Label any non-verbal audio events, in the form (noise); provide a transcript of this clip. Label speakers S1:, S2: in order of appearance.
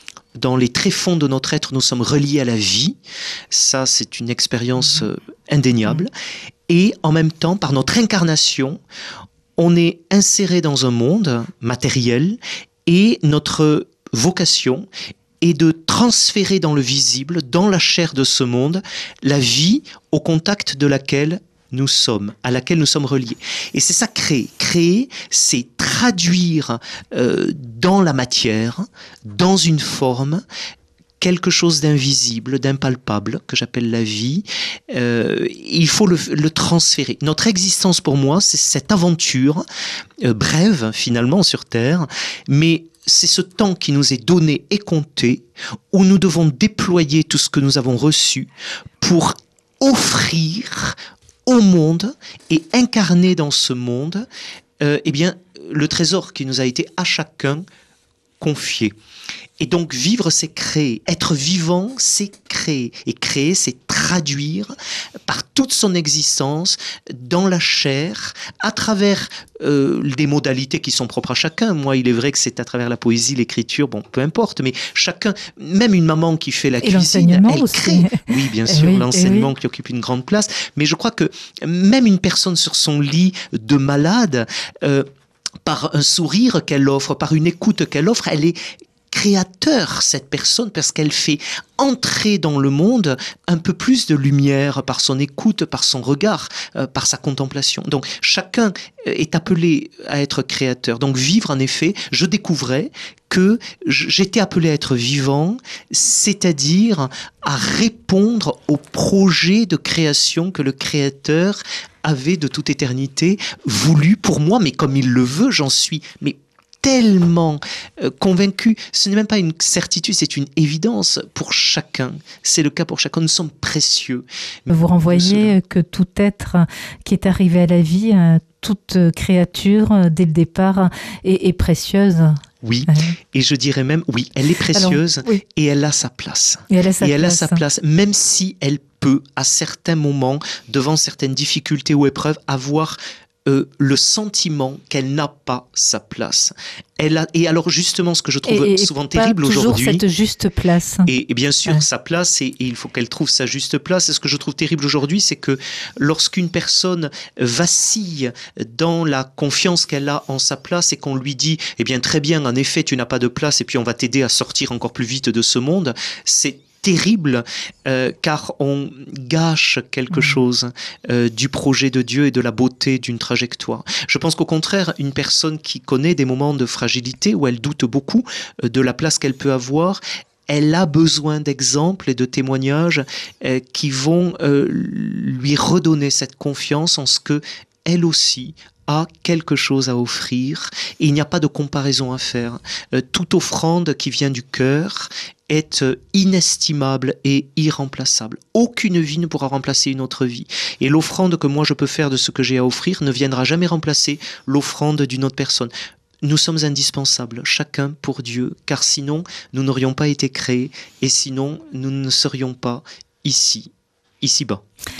S1: dans les tréfonds de notre être, nous sommes reliés à la vie. Ça, c'est une expérience euh, indéniable. Et en même temps, par notre incarnation, on est inséré dans un monde matériel et notre vocation et de transférer dans le visible, dans la chair de ce monde, la vie au contact de laquelle nous sommes, à laquelle nous sommes reliés. Et c'est ça créer. Créer, c'est traduire euh, dans la matière, dans une forme, quelque chose d'invisible, d'impalpable, que j'appelle la vie. Euh, il faut le, transférer. Notre existence, pour moi, c'est cette aventure euh, brève, finalement, sur Terre, mais c'est ce temps qui nous est donné et compté, où nous devons déployer tout ce que nous avons reçu pour offrir au monde et incarner dans ce monde euh, eh bien, le trésor qui nous a été à chacun confié. Et donc vivre, c'est créer. Être vivant, c'est créer. Et créer, c'est traduire par toute son existence dans la chair, à travers euh, des modalités qui sont propres à chacun. Moi, il est vrai que c'est à travers la poésie, l'écriture, bon, peu importe, mais chacun, même une maman qui fait la cuisine, elle crée. Oui, bien sûr, (laughs) l'enseignement qui occupe une grande place. Mais je crois que même une personne sur son lit de malade, euh, par un sourire qu'elle offre, par une écoute qu'elle offre, elle est créateur, cette personne, parce qu'elle fait entrer dans le monde un peu plus de lumière par son écoute, par son regard, euh, par sa contemplation. Donc chacun est appelé à être créateur. Donc vivre, en effet, je découvrais que j'étais appelé à être vivant, c'est-à-dire à répondre au projet de création que le créateur avait de toute éternité voulu pour moi, mais comme il le veut, j'en suis mais tellement euh, convaincu. Ce n'est même pas une certitude, c'est une évidence pour chacun. C'est le cas pour chacun. Nous sommes précieux.
S2: Vous renvoyez que tout être qui est arrivé à la vie, euh, toute créature, euh, dès le départ, est, précieuse.
S1: Oui, et je dirais même, oui, elle est précieuse et elle a sa place.
S2: Et elle a sa,
S1: place. a sa place, même si elle peut, à certains moments, devant certaines difficultés ou épreuves, avoir euh, le sentiment qu'elle n'a pas sa place. Elle a, et alors justement, ce que je trouve souvent terrible aujourd'hui,
S2: cette juste place.
S1: Et, bien sûr, sa place, et, il faut qu'elle trouve sa juste place. Et ce que je trouve terrible aujourd'hui, c'est que lorsqu'une personne vacille dans la confiance qu'elle a en sa place et qu'on lui dit, eh bien très bien, en effet, tu n'as pas de place, et puis on va t'aider à sortir encore plus vite de ce monde, c'est terrible euh, car on gâche quelque mm. chose euh, du projet de Dieu et de la beauté d'une trajectoire. Je pense qu'au contraire, une personne qui connaît des moments de fragilité où elle doute beaucoup euh, de la place qu'elle peut avoir, elle a besoin d'exemples et de témoignages qui vont lui redonner cette confiance en ce que elle aussi a quelque chose à offrir et il n'y a pas de comparaison à faire. toute offrande qui vient du cœur est inestimable et irremplaçable. Aucune vie ne pourra remplacer une autre vie. Et l'offrande que moi je peux faire de ce que j'ai à offrir ne viendra jamais remplacer l'offrande d'une autre personne. Nous sommes indispensables, chacun pour Dieu, car sinon nous n'aurions pas été créés et sinon nous ne serions pas ici ici-bas.